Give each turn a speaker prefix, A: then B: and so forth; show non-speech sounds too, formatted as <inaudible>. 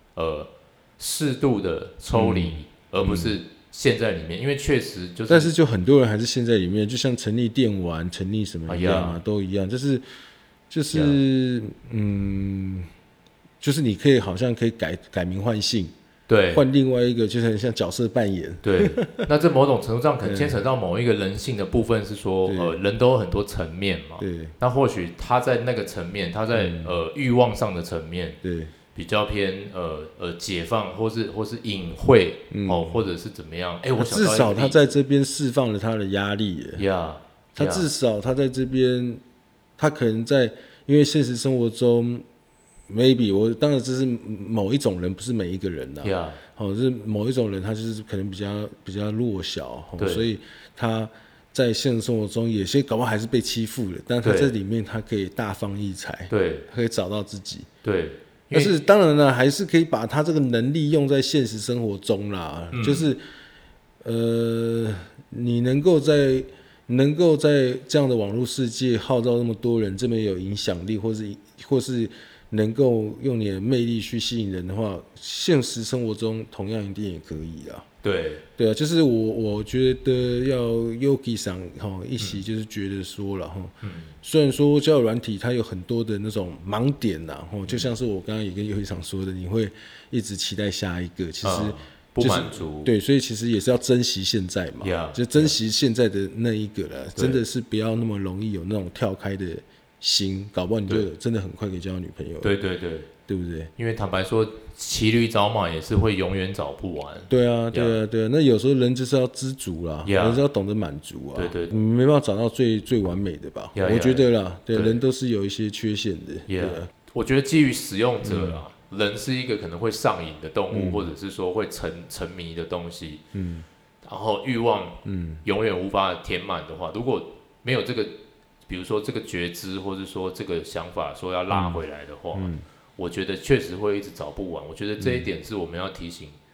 A: 呃适度的抽离，而不是陷在里面，因为确实就是
B: 嗯但是就很多人还是陷在里面，就像沉溺电玩、沉溺什么一样啊，
A: 哎呀
B: 都一样，就是就是嗯，就是你可以好像可以改改名换姓。
A: 对
B: 换另外一个，就是很像角色扮演。
A: 对，
B: <laughs>
A: 那这某种程度上可能牵扯到某一个人性的部分，是说
B: 对
A: 呃人都有很多层面嘛。
B: 对嗯
A: 那或许他在那个层面，他在、呃欲望上的层面，
B: 对
A: 比较偏呃呃解放，或是或是隐晦、哦，或者是怎么样？哎、我想
B: 至
A: 到
B: 嗯
A: 一个
B: 少他
A: 例
B: 在这边释放了他的压力耶，
A: 子呀，
B: 他
A: 呀
B: 至少他在这边，他可能在因为现实生活中，maybe 我当然这是某一种人，不是每一个人呐、
A: 呀，
B: 哦，就是某一种人，他就是可能比较比较弱小，哦
A: 对
B: 所以他在现实生活中有些搞不好还是被欺负的，但他
A: 对
B: 在里面他可以大放异彩，
A: 对
B: 可以找到自己。
A: 对，因
B: 但
A: 为
B: 是当然了，还是可以把他这个能力用在现实生活中啦。
A: 嗯
B: 就是，呃，你能够在能够在这样的网络世界号召那么多人，这么有影响力，或是或是能够用你的魅力去吸引人的话，现实生活中同样一定也可以啊。
A: 对
B: 对啊，就是我我觉得要 Yogi 上哈一起就是觉得说了哈，虽然说交友软体它有很多的那种盲点呐，哈，就像是我刚刚也跟 Yogi 上说的，你会一直期待下一个，其实、
A: 嗯不
B: 就是
A: 满足，
B: 对，所以其实也是要珍惜现在嘛
A: Yeah，
B: 就珍惜现在的那一个了，
A: 对
B: 真的是不要那么容易有那种跳开的心，搞不好你就真的很快可以交到女朋友了，
A: 对对对，
B: 对不对？
A: 因为坦白说，骑驴找马也是会永远找不完。
B: 对啊，对啊，对啊。那有时候人就是要知足啦，
A: Yeah
B: 人是要懂得满足啊。
A: 对对
B: 你没办法找到最最完美的吧
A: Yeah，
B: 我
A: yeah，
B: 觉得啦，对，
A: 对
B: 人都是有一些缺陷的。
A: Yeah
B: 对啊
A: 我觉得基于使用者啊，人是一个可能会上瘾的动物，或者是说会沉沉迷的东西。嗯，然后欲望嗯永远无法填满的话，如果没有这个，比如说这个觉知，或者说这个想法，说要拉回来的话，我觉得确实会一直找不完。我觉得这一点是我们要提醒，